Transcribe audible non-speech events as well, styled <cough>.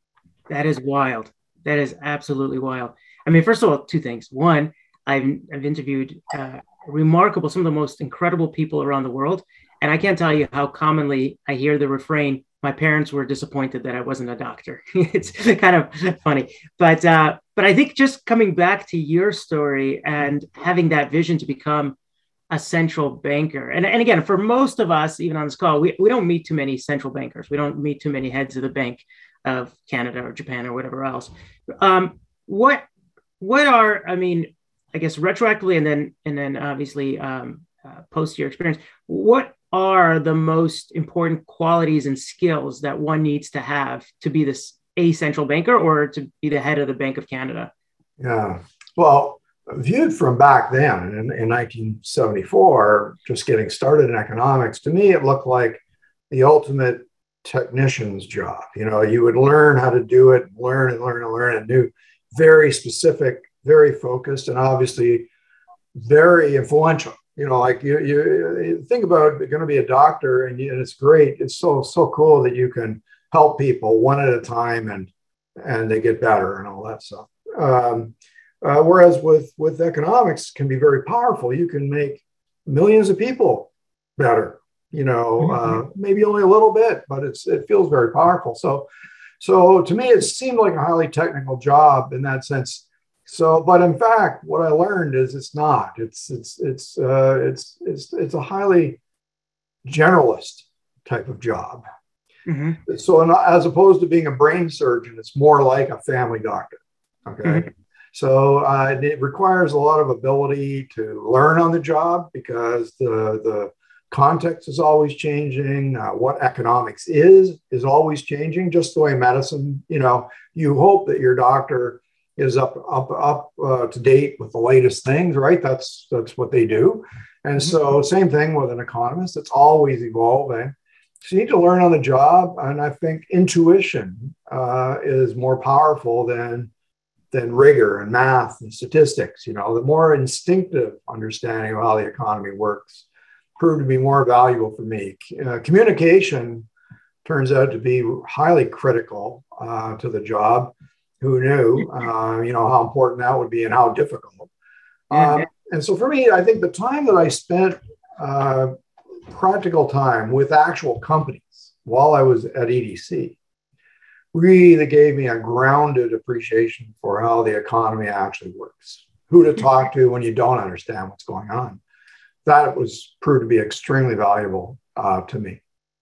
That is wild. That is absolutely wild. I mean, first of all, two things. One, I've, I've interviewed uh, remarkable, some of the most incredible people around the world. And I can't tell you how commonly I hear the refrain, my parents were disappointed that I wasn't a doctor. <laughs> it's kind of funny. But, uh, but I think just coming back to your story and having that vision to become a central banker. And, and again, for most of us, even on this call, we, we don't meet too many central bankers. We don't meet too many heads of the bank of Canada or Japan or whatever else. Um, what what are I mean, I guess retroactively and then and then obviously um, uh, post your experience, what are the most important qualities and skills that one needs to have to be this a central banker or to be the head of the Bank of Canada? Yeah, well, viewed from back then in, in 1974, just getting started in economics, to me it looked like the ultimate technician's job. You know, you would learn how to do it, learn and learn and learn and do very specific very focused and obviously very influential. You know, like you, you think about going to be a doctor and, you, and it's great. It's so, so cool that you can help people one at a time and, and they get better and all that stuff. Um, uh, whereas with, with economics can be very powerful. You can make millions of people better, you know, mm-hmm. uh, maybe only a little bit, but it's, it feels very powerful. So, so to me, it seemed like a highly technical job in that sense so, but in fact, what I learned is it's not. It's it's it's uh, it's it's it's a highly generalist type of job. Mm-hmm. So, as opposed to being a brain surgeon, it's more like a family doctor. Okay. Mm-hmm. So uh, it requires a lot of ability to learn on the job because the the context is always changing. Uh, what economics is is always changing. Just the way medicine, you know, you hope that your doctor is up up up uh, to date with the latest things, right? That's that's what they do. And so, mm-hmm. same thing with an economist; it's always evolving. So you need to learn on the job, and I think intuition uh, is more powerful than than rigor and math and statistics. You know, the more instinctive understanding of how the economy works proved to be more valuable for me. Uh, communication turns out to be highly critical uh, to the job who knew, uh, you know, how important that would be and how difficult. Um, and so for me, I think the time that I spent uh, practical time with actual companies while I was at EDC really gave me a grounded appreciation for how the economy actually works, who to talk to when you don't understand what's going on. That was proved to be extremely valuable uh, to me.